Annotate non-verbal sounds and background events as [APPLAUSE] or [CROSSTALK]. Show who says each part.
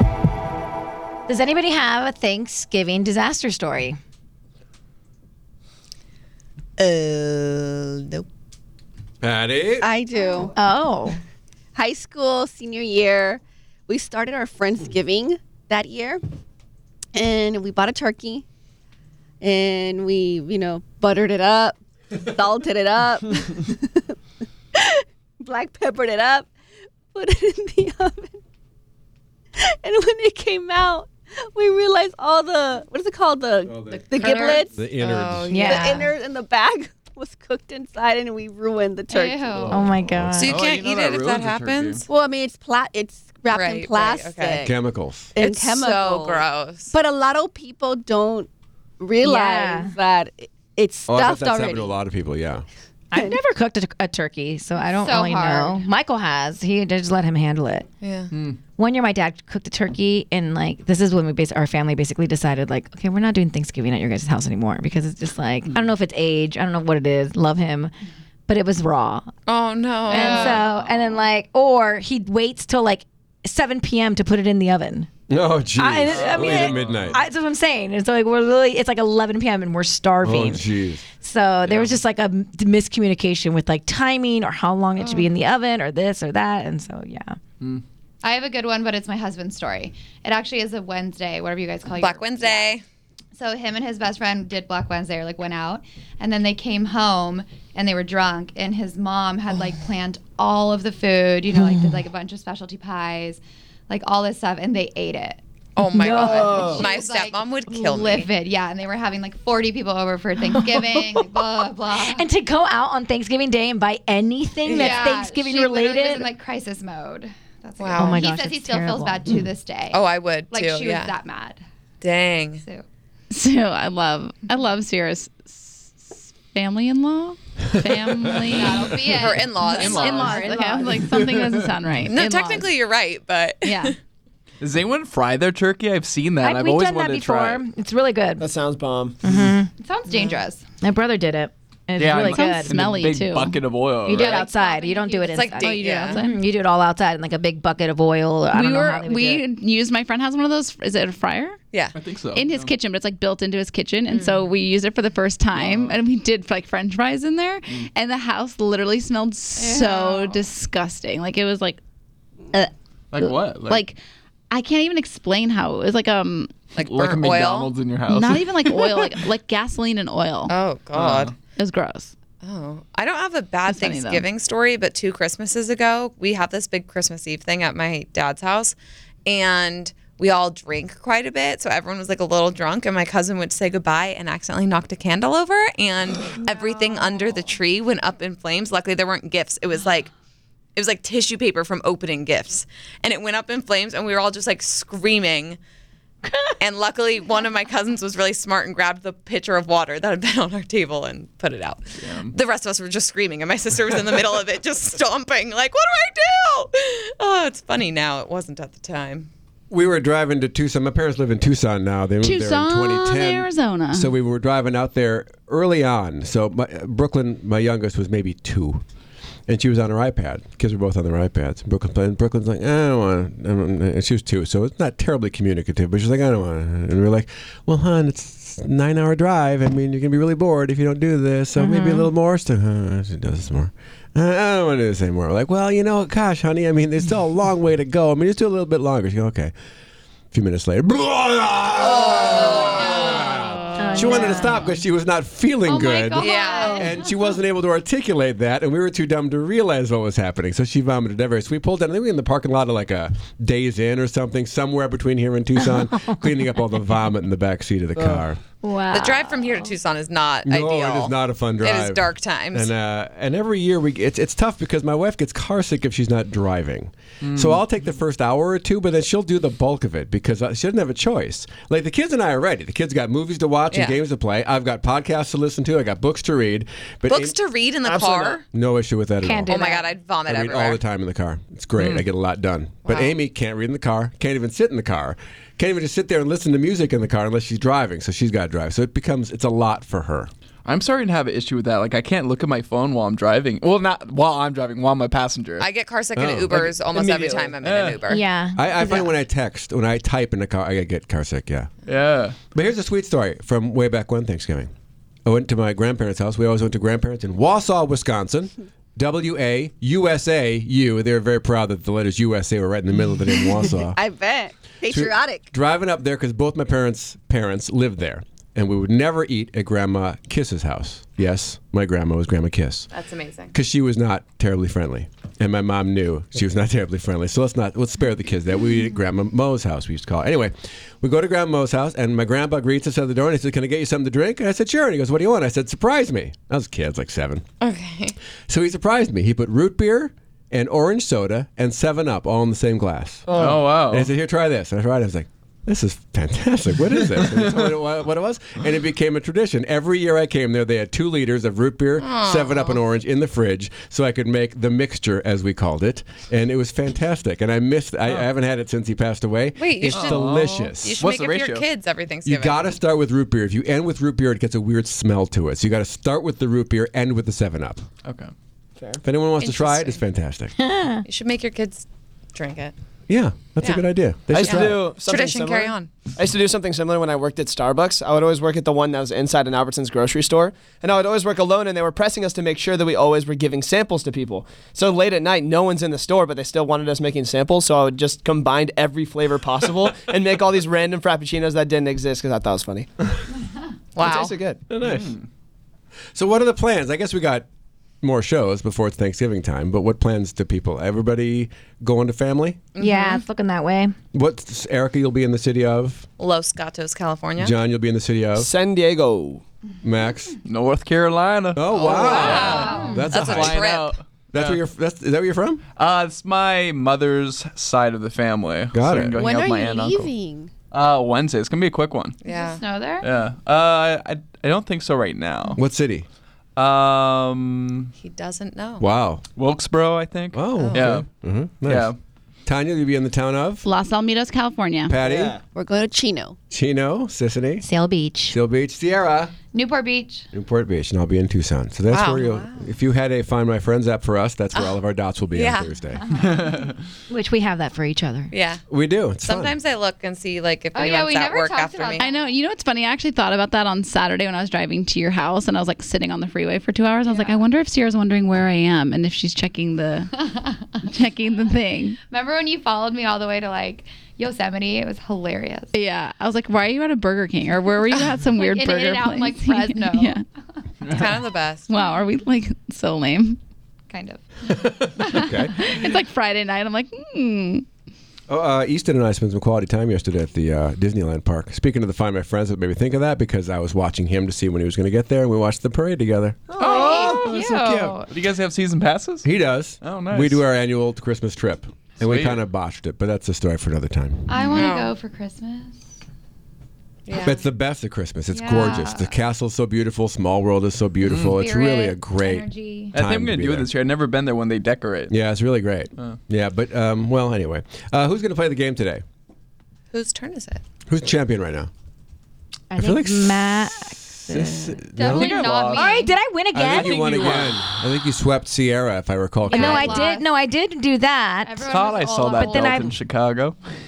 Speaker 1: Does anybody have a Thanksgiving disaster story?
Speaker 2: Uh, nope.
Speaker 3: Patty?
Speaker 2: I do.
Speaker 1: Oh,
Speaker 2: High school senior year, we started our Friendsgiving that year, and we bought a turkey, and we you know buttered it up, salted it up, black peppered it up, put it in the oven, and when it came out, we realized all the what is it called the the, the giblets
Speaker 3: The innards.
Speaker 4: Oh,
Speaker 1: yeah.
Speaker 2: the innards in the bag [LAUGHS] was cooked inside and we ruined the turkey.
Speaker 1: oh my God.
Speaker 3: So
Speaker 4: So
Speaker 3: you
Speaker 4: you
Speaker 3: Oh,
Speaker 4: can't
Speaker 3: can't you know eat
Speaker 4: eat
Speaker 3: that it if
Speaker 4: it if
Speaker 3: ruins that
Speaker 4: that
Speaker 3: the turkey. happens?
Speaker 4: happens?
Speaker 2: Well, I mean, it's pla- it's wrapped
Speaker 4: Right,
Speaker 2: in
Speaker 4: right,
Speaker 2: plastic
Speaker 4: okay.
Speaker 3: Chemicals.
Speaker 2: and
Speaker 4: it's
Speaker 2: chemicals.
Speaker 4: so
Speaker 3: Oh,
Speaker 4: gross.
Speaker 2: But a lot of people don't realize
Speaker 1: Yeah.
Speaker 2: that it- it's
Speaker 3: Oh, I bet
Speaker 2: stuffed
Speaker 3: that's happened
Speaker 2: already.
Speaker 3: to a lot of people, [LAUGHS] yeah.
Speaker 1: I've never cooked a, a turkey, so I don't
Speaker 4: So
Speaker 1: really know.
Speaker 4: hard.
Speaker 1: Michael has. He I just let him handle it.
Speaker 4: yeah.
Speaker 1: One year, my dad cooked a turkey, and like this is when we bas- our family basically decided like, okay, we're not doing Thanksgiving at your guys' house anymore because it's just like I don't know if it's age, I don't know what it is. Love him, but it was raw,
Speaker 4: Oh no.
Speaker 1: and so and then like or he waits till like 7 p.m. to put it in the oven.
Speaker 3: Oh, geez.
Speaker 1: I- I mean,
Speaker 3: Late at
Speaker 1: I-
Speaker 3: midnight.
Speaker 1: I, that's what I'm saying. It's like we're literally it's like 11 p.m. and we're
Speaker 3: oh,
Speaker 1: starving.
Speaker 3: [LAUGHS] geez.
Speaker 1: So there was just like a m- miscommunication with like timing or how long it should be in the
Speaker 5: Oh.
Speaker 1: oven or this or that. And so, yeah.
Speaker 5: I have a good one, but it's my husband's story. It actually is a Wednesday, whatever you guys call it.
Speaker 4: Black Wednesday.
Speaker 5: So him and his best friend did Black Wednesday or like went out and then they came home and they were drunk and his mom had
Speaker 4: [SIGHS]
Speaker 5: like planned all of the food, you know, like did like a bunch of specialty pies, like all this stuff and they ate it.
Speaker 4: Oh my
Speaker 5: She
Speaker 4: god. My
Speaker 5: was, like,
Speaker 4: stepmom would kill me.
Speaker 5: livid. Yeah, and they were having like 40 people over for
Speaker 4: [LAUGHS]
Speaker 5: Thanksgiving, like, blah blah.
Speaker 1: And to go out on Thanksgiving Day and buy anything that's
Speaker 5: Yeah,
Speaker 1: Thanksgiving
Speaker 5: she literally was
Speaker 1: related.
Speaker 5: in like crisis mode. That's a good
Speaker 4: Wow.
Speaker 5: one.
Speaker 4: Oh my
Speaker 5: he
Speaker 1: gosh,
Speaker 5: says he
Speaker 1: that's
Speaker 5: still
Speaker 1: terrible.
Speaker 5: feels bad to this day.
Speaker 4: Oh, I would
Speaker 5: like
Speaker 4: too.
Speaker 5: she
Speaker 4: yeah.
Speaker 5: was that mad.
Speaker 4: Dang.
Speaker 5: So
Speaker 6: So I love I love Sierra's family in law. Family
Speaker 5: that'll be it.
Speaker 4: Her in-laws.
Speaker 6: in-laws. Okay, I'm like something doesn't sound right.
Speaker 4: No,
Speaker 6: In-laws.
Speaker 4: technically you're right, but
Speaker 6: Yeah.
Speaker 7: Does anyone fry their turkey? I've seen that.
Speaker 1: Like,
Speaker 7: I've
Speaker 1: we've
Speaker 7: always
Speaker 1: done that
Speaker 7: wanted to
Speaker 1: before.
Speaker 7: try. it.
Speaker 1: It's really good. Mm-hmm.
Speaker 3: That sounds bomb.
Speaker 5: It sounds dangerous.
Speaker 1: My brother did it. And it's
Speaker 7: and
Speaker 1: really
Speaker 7: like-
Speaker 1: good.
Speaker 6: sounds smelly,
Speaker 7: and a big
Speaker 6: too.
Speaker 7: bucket of oil.
Speaker 1: You do it
Speaker 7: right?
Speaker 1: outside. You don't do it
Speaker 4: It's
Speaker 1: inside.
Speaker 4: like date, yeah.
Speaker 1: Mhm. You do it all outside in like a big bucket of oil. Or, I don't
Speaker 6: we
Speaker 1: know
Speaker 6: were
Speaker 1: how they would do
Speaker 6: we
Speaker 1: it.
Speaker 6: used my friend has one of those is it a fryer?
Speaker 4: Yeah.
Speaker 7: I think so.
Speaker 6: in his kitchen, but it's like built into his kitchen. And so we used it for the first time and we did like french fries in there. And the house literally smelled so disgusting. Like it was like, uh,
Speaker 7: Like what?
Speaker 6: like, I can't even explain how it was like, um,
Speaker 4: Like,
Speaker 7: like a
Speaker 4: burnt oil.
Speaker 7: McDonald's in your house.
Speaker 6: not even like oil, like, like gasoline and oil.
Speaker 4: Oh god.
Speaker 3: uh,
Speaker 6: It was gross.
Speaker 4: Oh, I don't have a bad
Speaker 6: funny, though.
Speaker 4: Thanksgiving story, but two Christmases ago, we have this big Christmas Eve thing at my dad's house, and we all drink quite a bit. So everyone was like a little drunk, and my cousin went to say goodbye and accidentally knocked a candle over, and everything under the tree went up in flames. Luckily, there weren't gifts. It was like it was like tissue paper from opening gifts, and it went up in flames, and we were all just like screaming. and luckily, one of my cousins was really smart and grabbed the pitcher of water that had been on our table and put it out. The rest of us were just screaming, and my sister was in the middle of it, just stomping, like, "What do I do?" Oh, it's funny now. It wasn't at the time.
Speaker 3: We were driving to Tucson. My parents live in Tucson now. They moved there in
Speaker 6: Tucson,
Speaker 3: 2010.
Speaker 6: Arizona.
Speaker 3: So we were driving out there early on. So my, Brooklyn, my youngest, was maybe two. And she was on her iPad. Kids were both on their iPads. Brooklyn, and Brooklyn's like, I don't want to. And she was two, so it's not terribly communicative. But she's like, I don't want to. And we are like, Well, hon, it's a nine-hour drive. I mean, you're gonna be really bored if you don't do this. So maybe
Speaker 6: Uh-huh.
Speaker 3: a little more. So uh, she does this more. "Uh, I don't want to do this anymore. We're like, well, you know, gosh, honey. I mean, there's still a long way to go. I mean, just do a little bit longer. She goes, okay. A few minutes later, she wanted to stop because she was not feeling good.
Speaker 6: Oh
Speaker 4: Yeah.
Speaker 3: And she wasn't able to articulate that, and we were too dumb to realize what was happening. So she vomited everywhere. So we pulled down. I think we were in the parking lot of like a Days Inn or something, somewhere between here and Tucson, cleaning up all the vomit in the back seat of the car.
Speaker 1: Wow.
Speaker 4: The drive from here to Tucson is not
Speaker 3: Ah. no,
Speaker 4: ideal.
Speaker 3: it is not a fun drive.
Speaker 4: It is dark times.
Speaker 3: And uh, and every year we it's it's tough because my wife gets car sick if she's not driving.
Speaker 4: Hmm.
Speaker 3: So I'll take the first hour or two, but then she'll do the bulk of it because uh, she doesn't have a choice. Like the kids and I are ready. The kids got movies to watch and
Speaker 4: Yeah.
Speaker 3: games to play. I've got podcasts to listen to. I got books to read. But
Speaker 4: Books
Speaker 3: it-
Speaker 4: to read in the
Speaker 3: Absolutely
Speaker 4: car?
Speaker 3: not. No issue with that
Speaker 4: Can't
Speaker 3: at all.
Speaker 4: do Oh my that. God, I'd vomit
Speaker 3: I read all
Speaker 4: everywhere.
Speaker 3: the time in the car. It's great.
Speaker 4: Mm.
Speaker 3: I get a lot done. But
Speaker 4: Wow.
Speaker 3: Amy can't read in the car. Can't even sit in the car. Can't even just sit there and listen to music in the car unless she's driving. So she's got to drive. So it becomes it's a lot for her.
Speaker 7: I'm starting to have an issue with that. Like, I can't look at my phone while I'm driving. Well, not while I'm driving, while I'm a passenger.
Speaker 4: I get car sick in
Speaker 3: Oh.
Speaker 4: Ubers
Speaker 3: Like,
Speaker 4: almost every
Speaker 3: immediately.
Speaker 4: time I'm in an Uber.
Speaker 1: Yeah.
Speaker 3: I, I find when I text, when I type in the car, I get car sick. Yeah.
Speaker 7: Yeah.
Speaker 3: But here's a sweet story from way back when Thanksgiving. I went to my grandparents' house. We always went to grandparents in Wausau, Wisconsin. W A U S A U. They were very proud that the letters USA were right in the middle of the name Wausau.
Speaker 2: I bet.
Speaker 3: So we were
Speaker 2: Patriotic.
Speaker 3: driving up there because both my parents' parents lived there, and we would never eat at Grandma Kiss's house. Yes, my grandma was Grandma Kiss.
Speaker 4: That's amazing.
Speaker 3: Because she was not terribly friendly, and my mom knew she was not terribly friendly. So let's not let's spare the kids that. We eat at Grandma Mo's house. We used to call. It. Anyway, we go to Grandma Mo's house, and my grandpa greets us at the door, and he says, "Can I get you something to drink?" And I said, "Sure." And he goes, "What do you want?" I said, "Surprise me." I was a kid, I was like seven.
Speaker 4: Okay.
Speaker 3: So he surprised me. He put root beer and orange soda and Seven Up all in the same glass.
Speaker 7: Oh. Oh, wow.
Speaker 3: And he said, "Here, try this." And I tried. it. I was like, "This is fantastic. What is this?" And he told me what, what it was, and it became a tradition. Every year I came there, they had two liters of root beer,
Speaker 7: Aw.
Speaker 3: Seven Up, and orange in the fridge, so I could make the mixture, as we called it, and it was fantastic. And I missed. I, I haven't had it since he passed away.
Speaker 4: Wait, you
Speaker 3: it's
Speaker 4: should
Speaker 3: delicious.
Speaker 4: You should make it for your kids every Thanksgiving.
Speaker 3: You got to start with root beer. If you end with root beer, it gets a weird smell to it. So you got to start with the root beer, end with the Seven Up.
Speaker 7: Okay.
Speaker 3: If anyone wants to try it, it's fantastic. [LAUGHS]
Speaker 4: you should make your kids drink it.
Speaker 3: Yeah, that's
Speaker 4: Yeah.
Speaker 3: a good idea. They
Speaker 8: I
Speaker 3: should
Speaker 8: used to
Speaker 3: try it.
Speaker 8: do something
Speaker 4: Tradition,
Speaker 8: similar.
Speaker 4: carry on.
Speaker 8: I used to do something similar when I worked at Starbucks. I would always work at the one that was inside an Albertsons grocery store, and I would always work alone. And they were pressing us to make sure that we always were giving samples to people. So late at night, no one's in the store, but they still wanted us making samples. So I would just combine every flavor
Speaker 4: [LAUGHS]
Speaker 8: possible and make all these random frappuccinos that didn't exist because I thought it was funny.
Speaker 4: Wow.
Speaker 8: tasted good.
Speaker 3: nice. So, what are the plans? I guess we got more shows before it's Thanksgiving time. But what plans do people? Everybody going to family?
Speaker 1: Yeah,
Speaker 5: Mm-hmm.
Speaker 1: it's looking that way.
Speaker 3: What, Erica? You'll be in the city of.
Speaker 4: Los Gatos, California.
Speaker 3: John, you'll be in the city of
Speaker 8: San Diego.
Speaker 3: Max,
Speaker 7: North Carolina.
Speaker 3: Oh wow,
Speaker 4: wow.
Speaker 3: that's,
Speaker 4: That's
Speaker 3: a,
Speaker 4: a
Speaker 3: hike.
Speaker 4: trip.
Speaker 3: That's where you're. That's is that where you're from?
Speaker 7: Uh, it's my mother's side of the family.
Speaker 3: Got
Speaker 7: so I'm
Speaker 3: it.
Speaker 7: going
Speaker 2: When
Speaker 7: out
Speaker 2: are
Speaker 7: with my
Speaker 2: you
Speaker 7: aunt and uncle.
Speaker 2: leaving?
Speaker 7: Uh, Wednesday. It's gonna be a quick one.
Speaker 4: Yeah.
Speaker 5: snow there?
Speaker 7: Yeah. Uh, I I don't think so right now.
Speaker 3: What city?
Speaker 7: Um.
Speaker 4: He doesn't know.
Speaker 3: Wow,
Speaker 7: Wilkesboro, I think.
Speaker 3: Oh, okay.
Speaker 7: yeah.
Speaker 3: hmm Nice.
Speaker 7: Yeah.
Speaker 3: Tanya, you'll be in the town of
Speaker 6: Los Alamitos, California.
Speaker 3: Patty,
Speaker 2: We're going to Chino.
Speaker 3: Chino, Sissany,
Speaker 1: Sail Beach,
Speaker 3: Seal Beach, Sierra.
Speaker 5: Newport Beach.
Speaker 3: Newport Beach, and I'll be in Tucson. So that's
Speaker 5: Wow.
Speaker 3: where you'll. If you had a Find My Friends app for us, that's where all of our dots will be
Speaker 4: Yeah.
Speaker 3: on Thursday.
Speaker 1: which we have that for each other.
Speaker 4: Yeah.
Speaker 3: we do. It's fun.
Speaker 4: Sometimes I look and see like if
Speaker 5: Oh, yeah,
Speaker 4: anyone's
Speaker 5: we
Speaker 4: at
Speaker 5: never
Speaker 4: work
Speaker 5: talked
Speaker 4: after
Speaker 5: about
Speaker 4: me.
Speaker 6: I know. You know what's funny? I actually thought about that on Saturday when I was driving to your house and I was like sitting on the freeway for two hours. I was like, I wonder if Sierra's wondering where I am and if she's
Speaker 5: [LAUGHS]
Speaker 6: checking the checking the thing.
Speaker 5: Remember when you followed me all the way to like Yosemite? It was hilarious.
Speaker 6: Yeah. I was like, why are you at a Burger King? Or where were you at some
Speaker 5: Like
Speaker 6: weird
Speaker 5: in
Speaker 6: burger
Speaker 5: In-N-Out in, like
Speaker 6: place? [LAUGHS]
Speaker 5: Fresno.
Speaker 6: yeah.
Speaker 4: [LAUGHS] kind of the best.
Speaker 6: Wow, are we like so lame?
Speaker 5: Kind of.
Speaker 6: It's like Friday night. I'm like, hmm.
Speaker 3: Oh, uh, Easton and I spent some quality time yesterday at the uh, Disneyland park. Speaking of the Find My Friends, it made me think of that because I was watching him to see when he was going to get there, and we watched the parade together.
Speaker 7: Oh,
Speaker 3: that's so cute.
Speaker 7: Do you guys have season passes?
Speaker 3: He does.
Speaker 7: Oh, nice.
Speaker 3: We do our annual Christmas trip, and we
Speaker 7: Sweet.
Speaker 3: kind of botched it, but that's a story for another time.
Speaker 5: I want to
Speaker 4: No.
Speaker 5: go for Christmas.
Speaker 3: It's the best of Christmas. It's
Speaker 5: Yeah.
Speaker 3: gorgeous. The castle's so beautiful. Small world is so beautiful.
Speaker 6: Mm-hmm.
Speaker 3: It's really a great.
Speaker 7: I think
Speaker 3: time
Speaker 7: I'm
Speaker 3: to
Speaker 7: gonna
Speaker 3: be
Speaker 7: do it
Speaker 3: there.
Speaker 7: this year. I've never been there when they decorate.
Speaker 3: Yeah, it's really great. Yeah, but um, well, anyway, uh, who's going to play the game today?
Speaker 4: Whose turn is it?
Speaker 3: Who's champion right now?
Speaker 1: I,
Speaker 3: feel
Speaker 1: think
Speaker 3: like
Speaker 1: Matt.
Speaker 3: Sis-
Speaker 1: Definitely
Speaker 3: no?
Speaker 1: not All right, did I win
Speaker 3: I
Speaker 1: again?
Speaker 3: think you won again. I think you swept Sierra, if I recall.
Speaker 1: no, I
Speaker 3: correctly.
Speaker 1: did. No, I did do that.
Speaker 7: Thought I saw that
Speaker 1: But then
Speaker 7: belt
Speaker 1: I.
Speaker 7: in Chicago.